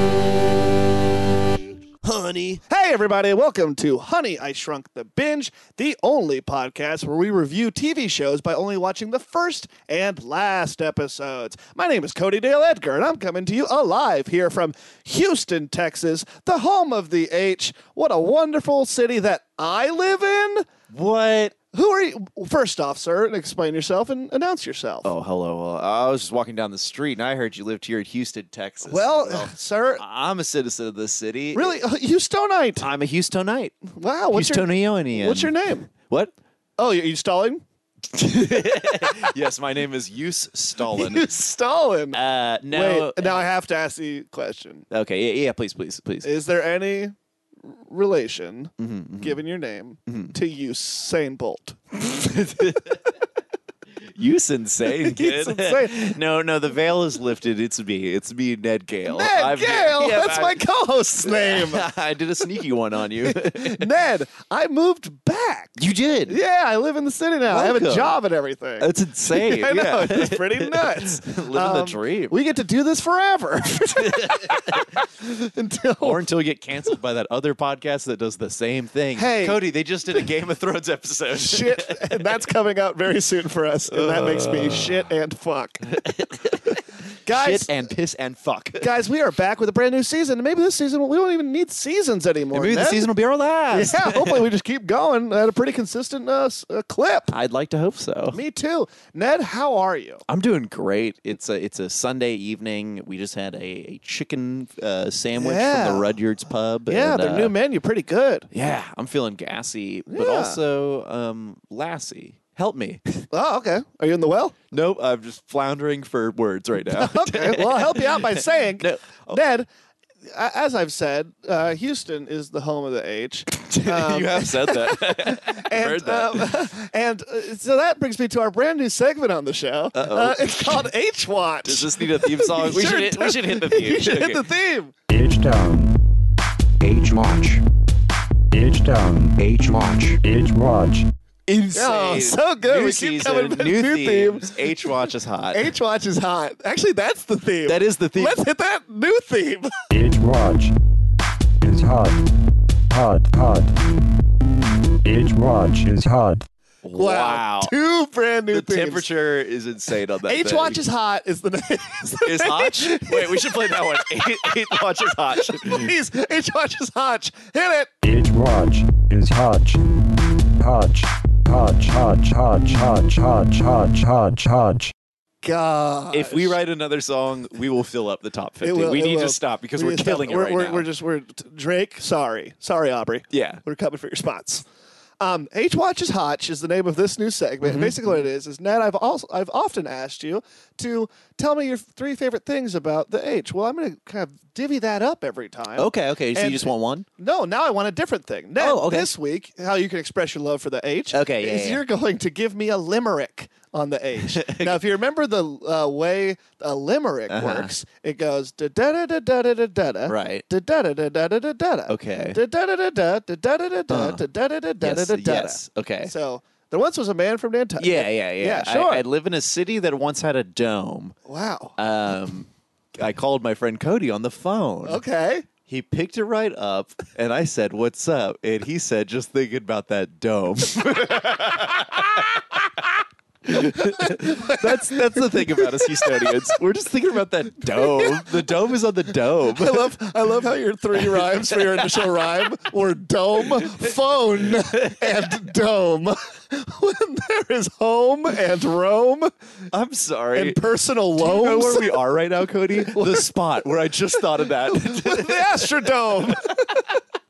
Honey. Hey, everybody, welcome to Honey, I Shrunk the Binge, the only podcast where we review TV shows by only watching the first and last episodes. My name is Cody Dale Edgar, and I'm coming to you alive here from Houston, Texas, the home of the H. What a wonderful city that I live in. What? Who are you? First off, sir, explain yourself and announce yourself. Oh, hello. Uh, I was just walking down the street and I heard you lived here in Houston, Texas. well, Oh. sir, I- I'm a citizen of this city. really, Houstonite. I'm a Houstonite. Wow, what's your, Houstonian. what's your name? What? Oh, you you stalling? yes, my name is Yus Stalin. You stalling? uh, no. Wait, now I have to ask the question: Okay, yeah, yeah, please, please, please. Is there any relation, Mm-hmm, given your name, to Usain Bolt? Yus insane, kid. insane. no, no, the veil is lifted. It's me. It's me, Ned Gale. Ned Oh, I've- Gale, Yeah, that's my I- co-host's name. I did a sneaky one on you. Ned, I moved back. you did. Yeah, I live in the city now. I have a Welcome. job and everything. That's insane. I know. yeah. It's pretty nuts. Um, Living the dream. We get to do this forever. Until or until we get canceled by that other podcast that does the same thing. Hey. Cody, they just did a Game of Thrones episode. shit. And that's coming out very soon for us. And that makes me shit and fuck. guys, Uh. Shit and piss and fuck. guys, we are back with a brand new season. And maybe this season, we don't even need seasons anymore. Maybe the Ned. season will be our last. Yeah, hopefully we just keep going at a pretty consistent uh, s- uh, clip. I'd like to hope so. Me too. Ned, how are you? I'm doing great. It's a it's a Sunday evening. We just had a, a chicken uh, sandwich Yeah. from the Rudyard's Pub. Yeah, and, their uh, new menu, pretty good. Yeah, I'm feeling gassy, but Yeah. also um, Lassie. Help me. Oh, okay. Are you in the well? nope, I'm just floundering for words right now. okay. Well, I'll help you out by saying, No. Ned, a- as I've said, uh, Houston is the home of the H. you have said that. And, Heard that. um, and uh, so that brings me to our brand new segment on the show. Uh, it's called H Watch. Does this need a theme song? We Sure should hit, we should hit the theme. you should Okay. hit the theme. H down. H watch. H down. H watch. H watch. insane. Oh, so good. New We keep season, coming with new, new themes. H Watch is hot. H Watch is hot. Actually, that's the theme. that is the theme. Let's hit that new theme. H watch. Is hot. Hot. Hot. H watch is hot. wow. Two brand new The themes. temperature is insane on that. H thing. Watch is hot is the name. is hot. Wait, we should play that one. H, H Watch is hot. Please, H Watch is hot. Hit it. H watch is hot. Hot. Hot. Hot. Hot. Hot. Hot. Hot. Hot. Hot. God. If we write another song, we will fill up the top It fifty. will- we it need will. to stop because We are need to killing stop. it we're, right we're, now. We're just we're Drake. Sorry, sorry, Aubrey. yeah. We're coming for your spots. Um, H Watch is Hotch is the name of this new segment. And Mm-hmm. Basically, what it is is Ned. I've also I've often asked you to tell me your three favorite things about the H. Well, I'm going to kind of divvy that up every time. Okay. Okay. So And- you just want one? No, now I want a different thing. Ned, Oh, okay. this week, how you can express your love for the H. Okay, yeah, is yeah. you're going to give me a limerick on the H. now, if you remember the uh, way a limerick works, it goes da da da da da da da da. Uh-huh. Right. Da da da da da da da da. Okay. Uh-huh. Da da da da da da da da da da da da da da da Yes, da da. yes, okay. So there once was a man from Nantucket. Yeah. Yeah. Yeah. Yeah, I- sure. I live in a city that once had a dome. Wow. Um, I called my friend Cody on the phone. Okay. He picked it right up, and I said, "What's up?" And he said, "Just thinking about that dome." that's that's the thing about us Houstonians. We're just thinking about that dome. The dome is on the dome. I love I love how your three rhymes for your initial rhyme were dome, phone, and dome. When there is home and Rome I'm sorry. and personal Do you know loans, where we are right now, Cody? the spot where I just thought of that. the Astrodome.